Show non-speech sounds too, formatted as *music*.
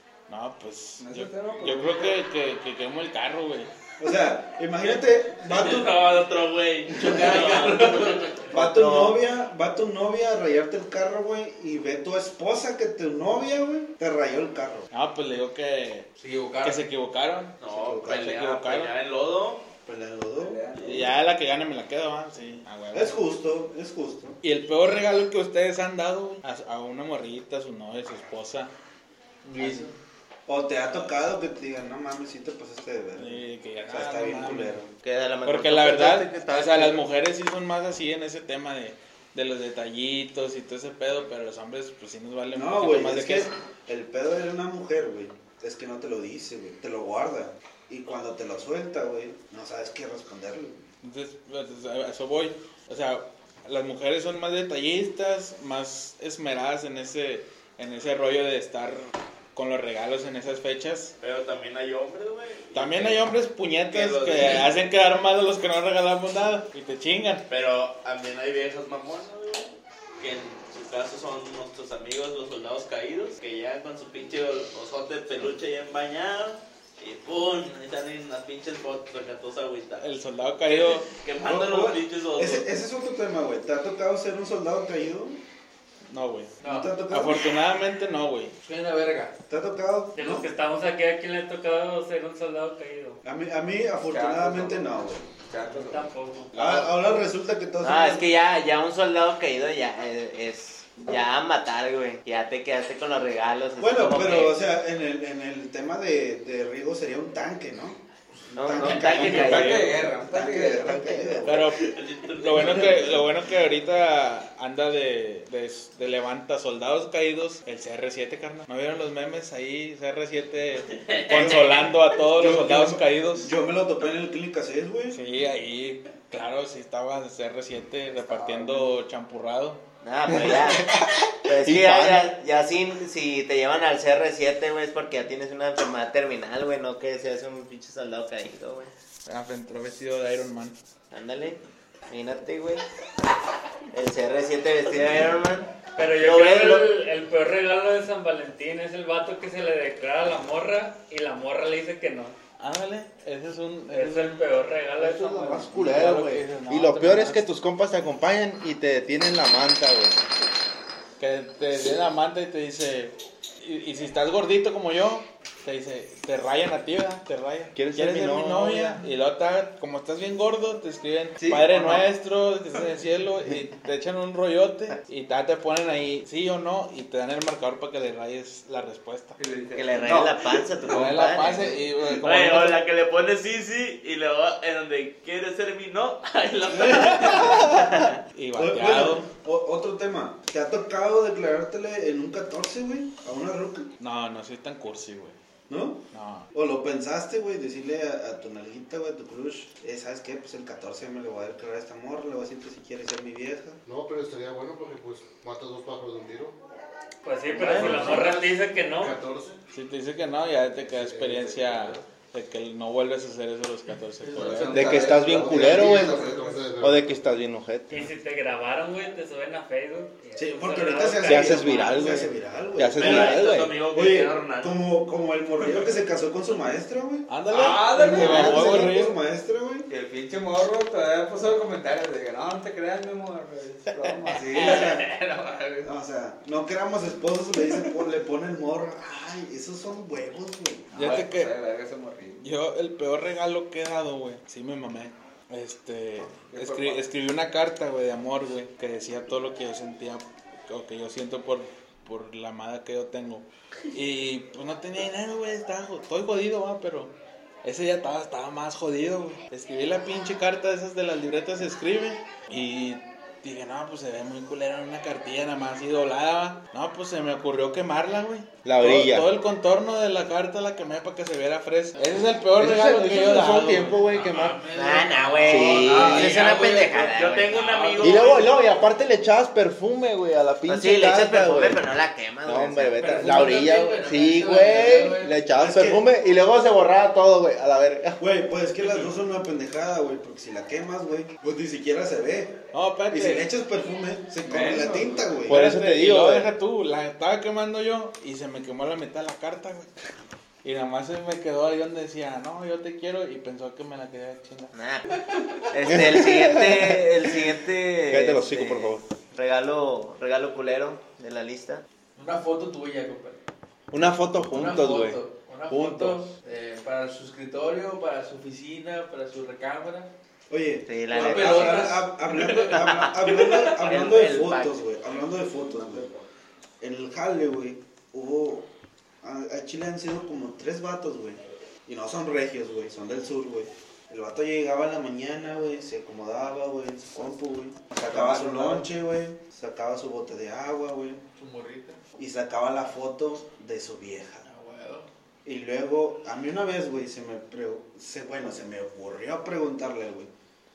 No, pues. No es Yo, el tema, yo pero- creo que, que, que quemo el carro, güey. O sea, imagínate, va tu, No, el otro güey. va tu Otro. novia, va tu novia a rayarte el carro, güey, y ve tu esposa que tu novia, güey, te rayó el carro. Ah, pues le digo que, Se equivocaron. que se equivocaron. No, Se pelea, equivocaron. pelea en lodo. Pelea los dos. Y ya la que gane me la quedo, ¿ah? Sí, a huevo. Es justo, es justo. Y el peor regalo que ustedes han dado güey, a, a una morrita, a su novia, a su esposa. Luis, O te ha tocado que te digan, no mames, si te pasaste de verga. y que ya O sea, ah, está no bien mames. culero. Que a lo mejor Porque tú la pensaste verdad, que estaba o sea, las chido. mujeres sí son más así en ese tema de, de los detallitos y todo ese pedo, pero los hombres pues sí nos valen un No, poquito güey, más es de que que- el pedo de una mujer, güey, es que no te lo dice, güey, te lo guarda. Y cuando te lo suelta, güey, no sabes qué responderle. Entonces, pues, a eso voy. O sea, las mujeres son más detallistas, más esmeradas en ese, en ese rollo de estar con los regalos en esas fechas. Pero también hay hombres, güey. También hay hombres puñetas Que los que de- hacen quedar mal a los que no regalamos nada y te chingan. Pero también hay viejas mamonas, güey. Que en su caso son nuestros amigos, los soldados caídos, que llegan con su pinche osote de peluche bien bañado. Y pum, ahí salen las pinches fotos acá todos agüitados. El soldado caído, Quemando Oh, los oh, pinches osos. Ese, ese es otro tema, güey. ¿Te ha tocado ser un soldado caído? no, güey. ¿No, te ha tocado? Afortunadamente no, güey. soy una verga. ¿Te ha tocado? De los ¿No? que estamos aquí, ¿a quién le ha tocado ser un soldado caído? A mí, a mí afortunadamente no, güey. Yo tampoco. Ah, Ahora resulta que todos... Ah, es que ya, ya un soldado caído ya eh, es. Ya a matar, güey. Ya te quedaste con los regalos. así Bueno, como pero, que- o sea, en el, en el tema de, de Rigo sería un tanque, ¿no? No, no, tanque un tanque caído. Tanque de caído. guerra, un tanque de guerra. tanque de guerra. Pero lo bueno que, lo bueno que ahorita anda de, de, de levanta soldados caídos el CR7, carnal. ¿No vieron los memes ahí? CR7 consolando a todos los Yo- soldados yo- caídos. Yo me lo topé en el Clínica 6, güey. Sí, ahí, claro, sí estaba CR7 repartiendo champurrado. Ah, pero ya. Pero es Y que ya, pan. ya, ya sin- si te llevan al CR7, güey, es porque ya tienes una enfermedad terminal, güey. No que seas un pinche soldado caído, güey. Ah, Entró vestido de Iron Man. Ándale. Imagínate, güey. El CR7 vestido de Iron Man. Pero Lo yo creo ves, que lo- el, el peor regalo de San Valentín es el vato que se le declara a la morra y la morra le dice que no. Ándale, ese es un... Ese es el peor regalo de San Valentín. Claro que culero, güey. dices, no, Y lo te peor es que mamaste. tus compas te acompañan y te detienen la manta, güey. Que te viene la manta y te dice, y, y si estás gordito como yo, te dice, te rayan a ti, ¿verdad? Te rayan. ¿Quieres ser mi novia? Y luego, te- como estás bien gordo, te escriben, Sí, Padre o no. Nuestro, que estás en el cielo, y te echan un rollote, y ta- te ponen ahí, sí o no, y te dan el marcador para que le rayes la respuesta. Y le dice, Que le rayen No. la panza a tu Te dan la compadre. pase y, güey, como Oye, no- o la que le pone sí, sí, y luego en donde quiere ser mi no, *laughs* ahí la pone. y Bueno, bateado. o- otro tema. ¿Te ha tocado declarártele en un 14, güey? A una ruca, No, no soy tan cursi, güey. ¿no? No. O lo pensaste, güey, decirle a, a tu nalguita, güey, a tu crush, eh, ¿sabes qué? Pues el 14 me le voy a declarar a esta morra, le voy a decir que si quiere ser mi vieja. No, pero estaría bueno porque pues matas dos pájaros de un tiro. Pues sí, pero si la morra te dice que no, 14. Si te dice que no, ya te queda experiencia de que no vuelves a hacer eso a los 14. güey. De que estás bien culero, güey. Entonces, O de que estás bien ojete. y si te grabaron, güey, te suben a Facebook. y Sí, es un porque soldado ahorita se hace, Te haces güey, viral, Se güey. hace viral, güey. Te haces Pero ahí viral, está tu güey. amigo Oye, Cristiano Ronaldo. como, como el morrillo que se casó con su maestra, güey. Ándale. Ándale. Me El morrillo mamó, que se casó güey. con su maestra, güey. Y el pinche morro todavía puso comentarios. Le digo, no, no te creas, mi amor. Es broma. *laughs* Sí, No, O sea, no queramos esposos, le dicen, pon- le pone el morro. Ay, esos son huevos, güey. Ya te que- ese morrillo. Yo, el peor regalo que he dado, güey. Sí, me mamé. Este. ¿Qué escri- fue, pa? escribí una carta, güey, de amor, güey. Que decía todo lo que yo sentía. O que yo siento por, por la amada que yo tengo. Y pues no tenía dinero, güey. Estaba, jo- estoy jodido, va, pero. Ese día estaba, estaba más jodido, güey. Escribí la pinche carta de esas de las libretas se escribe. Y dije, no, pues se ve muy culera en una cartilla nada más y doblada, va. No, pues se me ocurrió quemarla, güey. La Todo- orilla. Todo, el contorno de la carta la quemé para que se viera fresca. Ese es el peor Ese es regalo el- ese que yo he es el dado. tiempo, güey. güey, que más. Ah, no, güey. Sí. Esa es Ya, una güey, pendejada. Yo güey. tengo un amigo. Y luego, luego, y aparte le echabas perfume, güey, a la pinche. Pues sí, le echas carta, perfume, güey. pero no la quemas, No, güey. hombre, vete. a *laughs* Perfume La orilla, también, güey. güey, Sí, no manches, güey. güey. Le echabas Es que- perfume y luego se borraba todo, güey. A la verga. Güey, pues es que las dos son una pendejada, güey, porque si la quemas, güey, pues ni siquiera se ve. No, Y si le espérate. echas perfume, se come la tinta, güey. Por eso te Espérate, y digo, luego güey. deja tú, la estaba quemando yo y se me quemó la mitad de la carta, güey. Y nada más se me quedó ahí donde decía, no, yo te quiero, y pensó que me la quería chingar. Nah. Este, el siguiente, el siguiente. Cállate los este, hocico, por favor. Regalo, regalo culero de la lista. Una foto tuya, compadre. Una foto Una juntos, güey. foto, Una Juntos. foto eh, para su escritorio, para su oficina, para su recámara. Oye, Sí, la No, neta, pero- sí. Ahora, hab- hablando, *laughs* habla- hablando, hablando de El- el fotos, pack. güey. Hablando de fotos, güey. En el jale, güey, hubo. A, a Chile han sido como tres vatos, güey. Y no son regios, güey. Son del sur, güey. El vato llegaba en la mañana, güey. Se acomodaba, güey, en su compu, güey. Sacaba su lonche, güey. Sacaba su bote de agua, güey. Su morrita. Y sacaba la foto de su vieja. Ah, huevo. Y luego, a mí una vez, güey, se me pre- se, bueno, se me ocurrió preguntarle, güey.